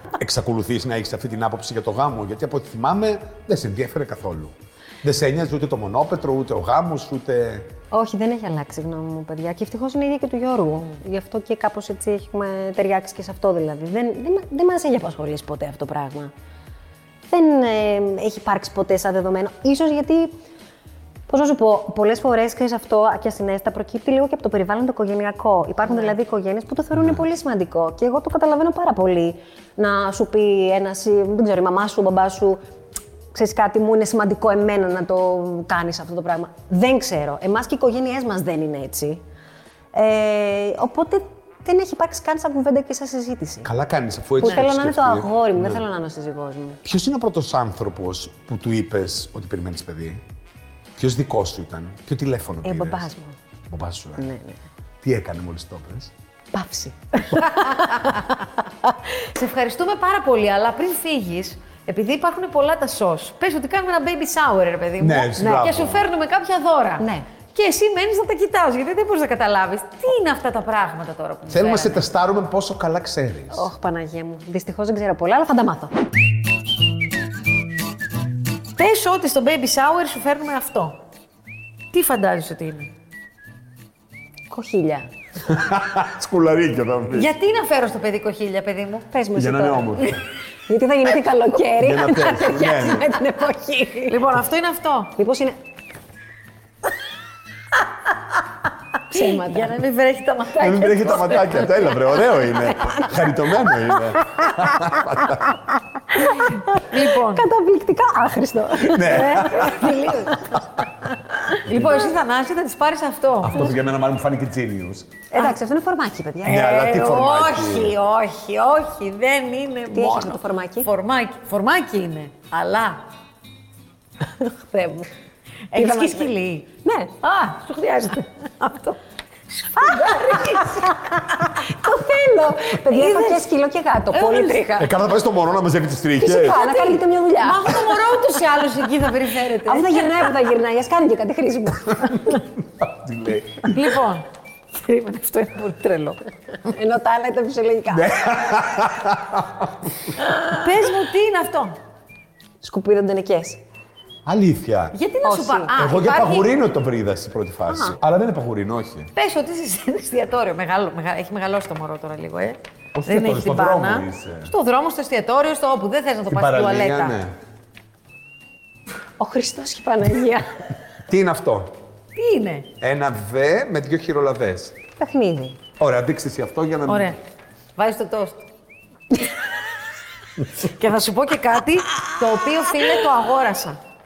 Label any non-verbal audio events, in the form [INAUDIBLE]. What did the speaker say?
Εξακολουθείς να έχεις αυτή την άποψη για το γάμο, γιατί από ό,τι θυμάμαι δεν σε ενδιαφέρε καθόλου. Δεν σε ένοιαζε ούτε το μονόπετρο, ούτε ο γάμος, ούτε. Όχι, δεν έχει αλλάξει η γνώμη μου, παιδιά. Και ευτυχώς είναι η ίδια και του Γιώργου. Γι' αυτό και κάπως έτσι έχουμε ταιριάξει και σε αυτό δηλαδή. Δεν, δεν, μα- δεν μας έχει απασχολήσει ποτέ αυτό το πράγμα. Δεν ε, έχει υπάρξει ποτέ σαν δεδομένο. Ίσως γιατί, πώς να σου πω, πολλές φορές ξέρεις αυτό και ασυναίσθητα προκύπτει λίγο και από το περιβάλλον το οικογενειακό. Υπάρχουν δηλαδή οικογένειες που το θεωρούν πολύ σημαντικό. Και εγώ το καταλαβαίνω πάρα πολύ να σου πει ένας, δεν ξέρω, η μαμά σου, ο μπαμπάς σου, ξέρεις κάτι, μου είναι σημαντικό εμένα να το κάνεις αυτό το πράγμα. Δεν ξέρω. Εμάς και οι οικογένειές μας δεν είναι έτσι. Ε, οπότε δεν έχει υπάρξει καν σαν κουβέντα και σαν συζήτηση. Καλά κάνεις αφού Που έτσι. θέλω να είναι το σκεφτεί. αγόρι μου, Ναι. δεν θέλω να είναι ο σύζυγός μου. Ποιος είναι ο πρώτος άνθρωπος που του είπες ότι περιμένεις παιδί, Ποιος δικός σου ήταν, Ποιο τηλέφωνο Ε, ο πήρες; μπαμπάς μου. Ο μπαμπάς σου, ε. Ναι, ναι. Τι έκανε μόλις το πες; Παύση. [LAUGHS] Σε ευχαριστούμε πάρα πολύ, αλλά πριν φύγεις, επειδή υπάρχουν πολλά τα σος, πες ότι κάνουμε ένα baby shower, ρε παιδί μου. Ναι, έτσι, μπράβο. και σου φέρνουμε κάποια δώρα. Ναι. Και εσύ μένεις να τα κοιτάς, γιατί δεν μπορείς να καταλάβεις. Τι είναι αυτά τα πράγματα τώρα που μου Θέλουμε να σε φέρανε; τεστάρουμε πόσο καλά ξέρεις. Όχι, Παναγία μου. Δυστυχώς δεν ξέρω πολλά, αλλά θα τα μάθω. Πες ότι στο baby shower σου φέρνουμε αυτό. Τι φαντάζεσαι ότι είναι; Κοχίλια. [LAUGHS] Σκουλαρίκια θα πεις. Γιατί να φέρω στο παιδί κοχίλια, παιδί μου; Πες μου εσύ Για να είναι τώρα. όμορφο. [LAUGHS] Γιατί θα γεννηθεί καλοκαίρι, Για να [LAUGHS] να πέσει, ταιριάξει ναι, ναι. με την εποχή. λοιπόν, αυτό είναι αυτό. Μήπως είναι... Ψέματα. Για να μην βρέχει τα Να ματάκια. μην τρέχει τα ματάκια. Τέλα, βρε, ωραίο είναι. Χαριτωμένο είναι. Λοιπόν, Καταπληκτικά άχρηστο. ναι. λοιπόν, εσύ Θανάση θα της πάρεις αυτό. Αυτός για μένα μάλλον μου φάνηκε genius. Εντάξει, αυτό είναι φορμάκι, παιδιά. Ναι, αλλά τι Ε, φορμάκι; Όχι, όχι, όχι, δεν είναι Τι μόνο. έχει το φορμάκι; Φορμάκι, φορμάκι είναι, αλλά Θεέ μου. έχεις θα και μας σκυλί. Ναι, Α, σου χρειάζεται [LAUGHS] αυτό. Το θέλω. Παιδιά, έχω Είδες; και σκύλο και γάτο. Πολύ τρίχα. Ε, να πάει στο μωρό να μαζεύει τις τρίχε. Φυσικά, να κάνει και μια δουλειά. Μα αυτό το μωρό ούτως ή άλλως εκεί θα περιφέρεται. Αφού θα γυρνάει που θα γυρνάει, ας κάνει και κάτι χρήσιμο. Τι λέει. Λοιπόν, περίμενε, αυτό είναι πολύ τρελό. Ενώ τα άλλα ήταν φυσιολογικά. Πες μου τι είναι αυτό; Σκουπίδα ντενεκέ. Αλήθεια. Γιατί να σου Όχι. πω. Α, Εγώ για υπάρχει- παγουρίνο το βρήκα στην πρώτη φάση. Αλλά δεν είναι παγουρίνο, όχι. Πες ότι είσαι σε ένα εστιατόριο. Μεγάλο, μεγα- έχει μεγαλώσει το μωρό τώρα λίγο, ε. Όχι δεν εστιατόριος, έχει την στο δρόμο πάνα. είσαι. Στο δρόμο, στο εστιατόριο, στο όπου δεν θες να το Την πας στην παραλία, τουαλέτα. ναι. Ο Χριστός και η Παναγία. [LAUGHS] Τι είναι αυτό; Τι είναι; Ένα β με δύο χειρολαβές. Παιχνίδι. Ωραία, δείξτε εσύ αυτό για να μην. Ωραία. Βάζεις το τόστ. [LAUGHS] και θα σου πω και κάτι το οποίο φίλε το αγόρασα.